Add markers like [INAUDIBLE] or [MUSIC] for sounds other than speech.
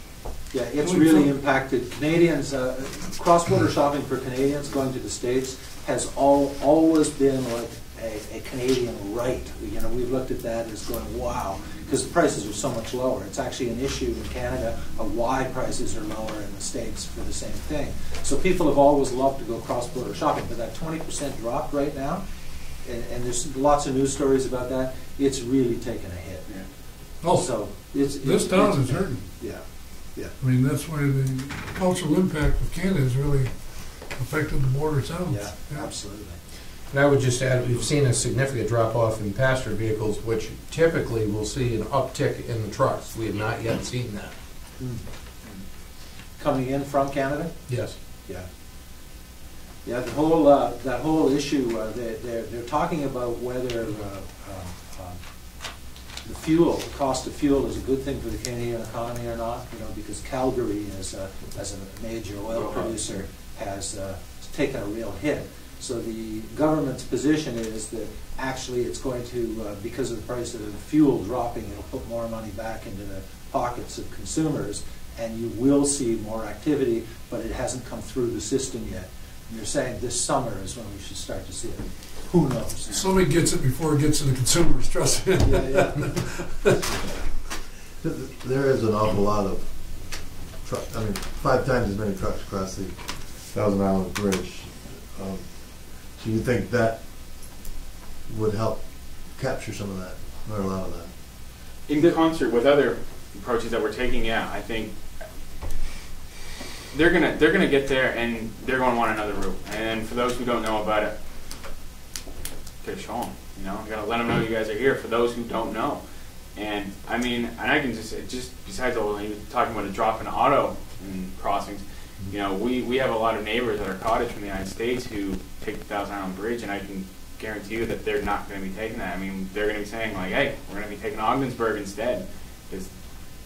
Yeah, it's really from- impacted Canadians, uh, cross-border shopping for Canadians going to the States has all, always been like a, a Canadian right. You know, we've looked at that as going, wow, because the prices are so much lower. It's actually an issue in Canada of why prices are lower in the States for the same thing. So people have always loved to go cross-border shopping, but that twenty percent drop right now, and, and there's lots of news stories about that, it's really taken a hit. Oh, So it's. this it's- town is hurting. Yeah, yeah. I mean, that's why the cultural impact of Canada has really affected the border towns. Yeah, absolutely. And I would just add, we've seen a significant drop-off in passenger vehicles, which typically we'll see an uptick in the trucks. We have not yet seen that. Coming in from Canada? Yes. Yeah. Yeah, the whole, uh, that whole issue, uh, they're, they're, they're talking about whether, uh, the fuel, the cost of fuel is a good thing for the Canadian economy or not, you know, because Calgary as a, as a major oil producer has, uh, taken a real hit. So the government's position is that actually it's going to, uh, because of the price of the fuel dropping, it'll put more money back into the pockets of consumers, and you will see more activity, but it hasn't come through the system yet. And you're saying this summer is when we should start to see it. Who knows? Somebody gets it before it gets to the consumers, trust me. Yeah, yeah. [LAUGHS] There is an awful lot of truck, I mean, five times as many trucks across the Thousand Island Bridge. Um, Do you think that would help capture some of that, or a lot of that? in the concert with other approaches that we're taking, yeah, I think they're gonna they're gonna get there and they're gonna want another route. And for those who don't know about it, gotta show them. You know, you gotta let them know you guys are here. For those who don't know, and I mean, and I can just just besides all you talking about a drop in auto and crossings, you know, we we have a lot of neighbors that are cottage from the United States who take the Thousand Island Bridge, and I can guarantee you that they're not gonna be taking that. I mean, they're gonna be saying like, hey, we're gonna be taking Ogdensburg instead. 'Cause-